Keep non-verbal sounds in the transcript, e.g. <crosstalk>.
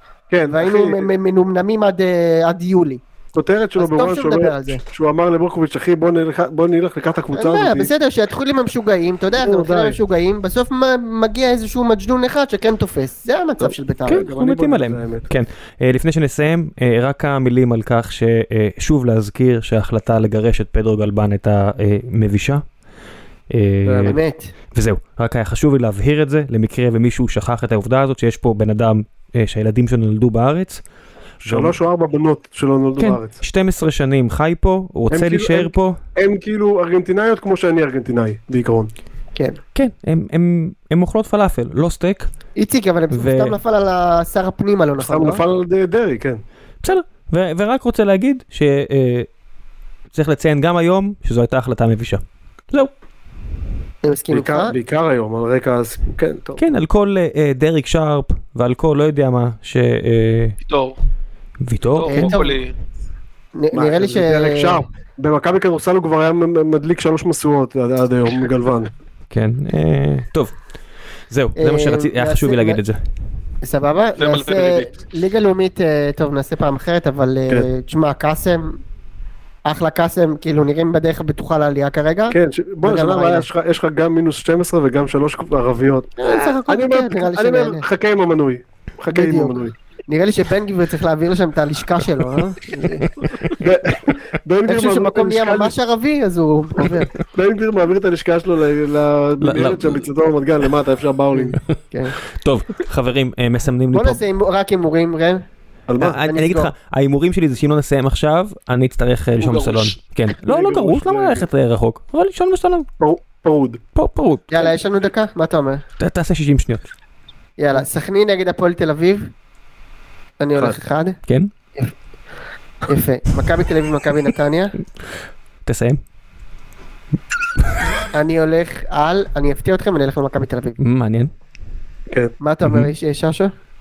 כן, והיינו אחי, מ- מ- מנומנמים עד, אה, עד יולי. כותרת שלו אז טוב בוואן שהוא שאומר- מדבר על זה. שהוא אמר לברקוביץ', אחי, בוא נלך- בוא נלך לקחת הקבוצה אין בעיה, הזאת. בסדר, שיתחילו עם המשוגעים, אתה יודע, נו, אתה מתחיל עם די. המשוגעים, בסוף מ- מגיע איזשהו מג'נון אחד שכן תופס. זה המצב של ביתר. כן, גם אנחנו אני מתים בודק את עליהם. זה, האמת. כן. אה, לפני שנסיים, אה, רק כמה מילים על כך ששוב להזכיר שההחלטה לגרש את פדרו גלבן הייתה אה, מבישה. אה, באמת. וזהו, רק היה חשוב לי להבהיר את זה, למקרה ומישהו שכח את העובדה הזאת שיש פה בן אדם אה, שהילדים שלו נולדו בארץ. שלוש או ארבע בנות שלא נולדו כן, בארץ. 12 שנים חי פה, הוא רוצה כאילו- להישאר הם- פה. הן כאילו ארגנטינאיות כמו שאני ארגנטינאי, בעיקרון. כן. כן, הם- הם- הם אוכלות פלאפל, לא סטייק. איציק, אבל ו- סתם נפל על שר הפנים הלא נכון, סתם לא? נפל על ד- דרעי, כן. בסדר, ו- ורק רוצה להגיד שצריך לציין גם היום שזו הייתה החלטה מבישה. זהו. אני מסכים איתך. בעיקר- בעיקר היום, על רקע הסיפור, כן, טוב. כן, על כל אה, אה, דריק שרפ ועל כל לא יודע מה, ש... אה, ויטור, ויטור, ויטור, כן. מוקולי. נ- מה, כן, נראה לי ש... זה דרק שרפ. במכבי כדורסל הוא כבר היה מ- מ- מדליק שלוש משואות עד עד היום, <laughs> גלוון. כן, אה, טוב. זהו, זה מה אה, שרציתי, היה נעשה- חשוב לי להגיד את זה. סבבה? זה מלווה נעשה- בריבית. ליגה לאומית, אה, טוב, נעשה פעם אחרת, אבל אה, כן. תשמע, קאסם, אחלה קאסם, כאילו נראים בדרך הבטוחה לעלייה כרגע. כן, ש- בוא, וגם שנה הבאה ריינה. יש לך- יש לך גם מינוס 12 וגם שלוש ערביות. אה, בסך הכל, אני אומר, כן, נראה לי אני אומר, שנהנה. חכה עם המנוי. חכה עם בדיוק. <laughs> המנוי. נראה לי שבן גביר צריך להעביר לשם את הלשכה שלו, <laughs> אה? בן גביר איכשהו מעביר את שמקום נהיה הלשכה- ממש ערבי, <laughs> אז הוא עובר. בן גביר מעביר את הלשכה שלו ל- למילד שם בצדו רמת גן למטה, איפה שהבאולינג. כן. טוב, חברים, אה, מסמנים לי בוא פה. נעשה הימור- רק הימורים, ראם. על אה, מה? אני אני אני אגיד לך, אסגור. ההימורים שלי זה שאם לא נסיים עכשיו, אני אצטרך אה, לישון גרוש. בסלון. כן. לא, לא גרוש, גרוש, למה זה- ללכת אה, רחוק? אבל לישון בסלון, פר- פרוד. פה פרוט. יאללה, יש לנו דקה? מה אתה אומר? ת- תעשה 60 שניות. יאללה, סכנין נגד הפועל תל אביב. אני הולך אחד. כן? יפה. מכבי תל אביב, מכבי נתניה. תסיים. אני הולך על, אני אפתיע אתכם, אני אלך למכבי תל אביב. מעניין. כן. מה אתה אומר, איש- ששו?